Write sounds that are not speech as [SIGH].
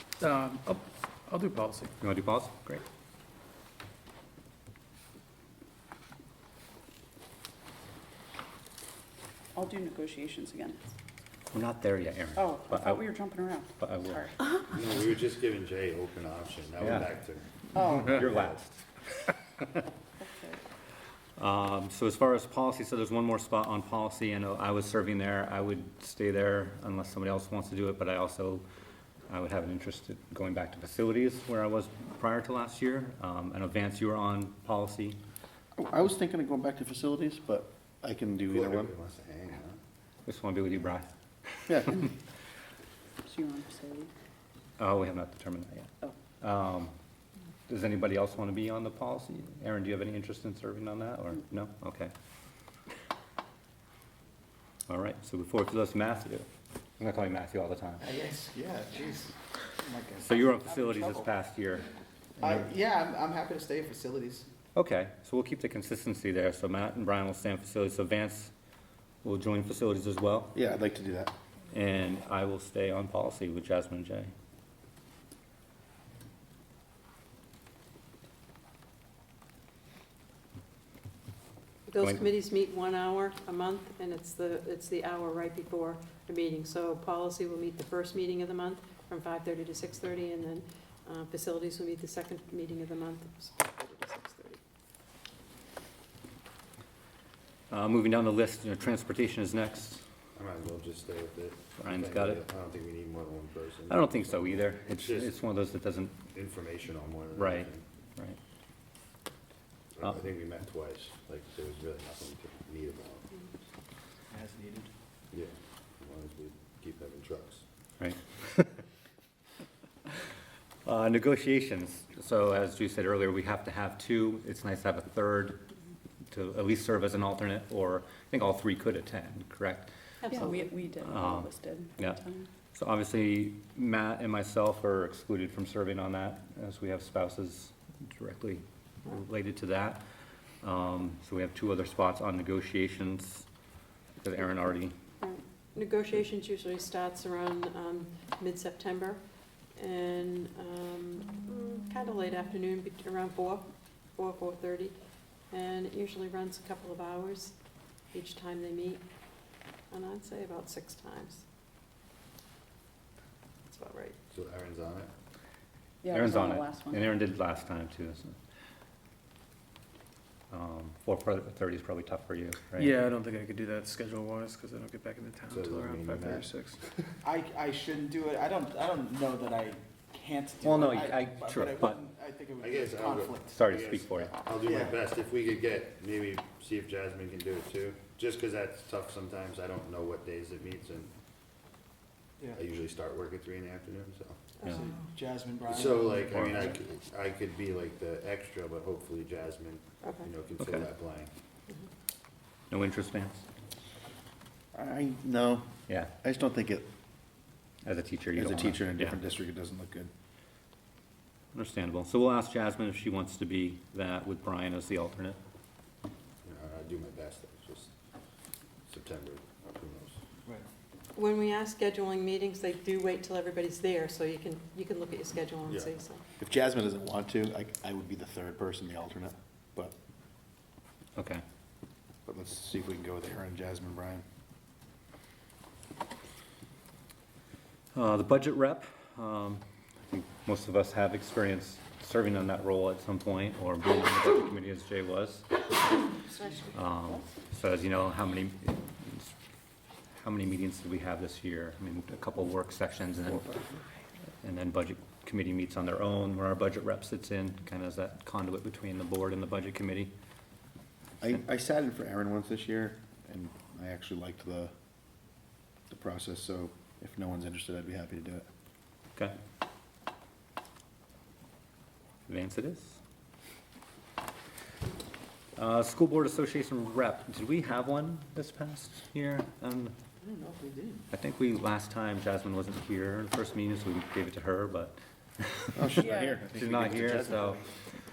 Um, I'll, I'll do policy. You want to do policy? Great. I'll do negotiations again. We're not there yet, Aaron. Oh, I But thought we were jumping around. But I will. Sorry. No, we were just giving Jay open option, now Yeah. we're back to. Oh, You're last. Um, So as far as policy, so there's one more spot on policy, and I was serving there. I would stay there unless somebody else wants to do it, but I also, I would have an interest in going back to facilities where I was prior to last year. Um, And Vance, you were on policy. I was thinking of going back to facilities, but I can do either one. Everybody wants to hang, huh? Just want to be with you, Brian. Yeah, so you want to say, Oh, we have not determined that yet. oh, Um, Does anybody else want to be on the policy? Aaron, do you have any interest in serving on that, or, no? Okay. All right, so before it goes to Matthew, I'm gonna call you Matthew all the time. Yes, yeah, jeez. Oh my goodness. So you were on I'm in facilities this trouble. past year. I, yeah, I'm, I'm happy to stay at facilities. Okay, so we'll keep the consistency there, so Matt and Brian will stay on facilities, so Vance will join facilities as well, yeah, I'd like to do that. and I will stay on policy with Jasmine and Jay. Those When- committees meet one hour a month, and it's the, it's the hour right before the meeting. So policy will meet the first meeting of the month from 5:30 to 6:30, and then uh, facilities will meet the second meeting of the month, it's 5:30 to 6:30. Uh, Moving down the list, you know, transportation is next. I might as well just stay with it. Brian's got it. I don't think we need more than one person. I don't think so either. It's, Just- it's one of those that doesn't, Information on one of them. Right. right. Oh. I think we met twice, like, there was really nothing to meet about, As needed. yeah, as long as we keep having trucks. Right. [LAUGHS] Uh, Negotiations, so as you said earlier, we have to have two, it's nice to have a third to at least serve as an alternate, or I think all three could attend, correct? yeah, we, Absolutely. we did, all Um, of us did. yeah. Um, So obviously, Matt and myself are excluded from serving on that, as we have spouses directly related to that. Um, So we have two other spots on negotiations, that Aaron already, Negotiations usually starts around um, mid-September, and um, kind of late afternoon, bet- around 4, 4, 4:30. And it usually runs a couple of hours each time they meet, and I'd say about six times. That's about right. So Aaron's on it? Yeah, I was Aaron's on on the it. last And one. Aaron did last time too, so. Um, Four thirty is probably tough for you, right? Yeah, I don't think I could do that schedule-wise, because I don't get back into town So until does that around mean five that- thirty-six. I, I shouldn't do it. I don't, I don't know that I can't do it. Well, no, I- sure, it but- wouldn't- I think it I would guess be a I'll go- conflict. Sorry to speak for you. I'll do my Yeah. best, if we could get, maybe see if Jasmine can do it too, just 'cause that's tough sometimes, I don't know what days it meets, and Yeah. I usually start work at three in the afternoon, so. Yeah. Um, Jasmine, Brian. So like, I mean, I could, I could be like the extra, but hopefully Jasmine, Okay. you know, can fill Okay. that blank. No interest, Vance? I, no, Yeah, I just don't think it, as a teacher, you as don't a wanna- teacher in a yeah. different district, it doesn't look good. Understandable. So we'll ask Jasmine if she wants to be that with Brian as the alternate. You know, I do my best, it's just September, who knows? Right. When we ask scheduling meetings, they do wait till everybody's there, so you can, you can look at your schedule and Yeah. see, so. If Jasmine doesn't want to, I, I would be the third person, the alternate, but, Okay. but let's see if we can go with Aaron, Jasmine, Brian. Uh, The budget rep, um, I think most of us have experience serving on that role at some point, or being on the budget committee as Jay was. Um, So as you know, how many, how many meetings did we have this year? I mean, a couple work sections and then, and then budget committee meets on their own where our budget rep sits in, kind of as that conduit between the board and the budget committee. I, I sat in for Aaron once this year, and I actually liked the, the process, so if no one's interested, I'd be happy to do it. Okay. Vance it is. Uh, School Board Association rep, did we have one this past year? Um, I don't know if we did. I think we, last time Jasmine wasn't here, the first meeting, so we gave it to her, but Oh, she's Yeah. not here. I think she's we not can get here, Jasmine. so.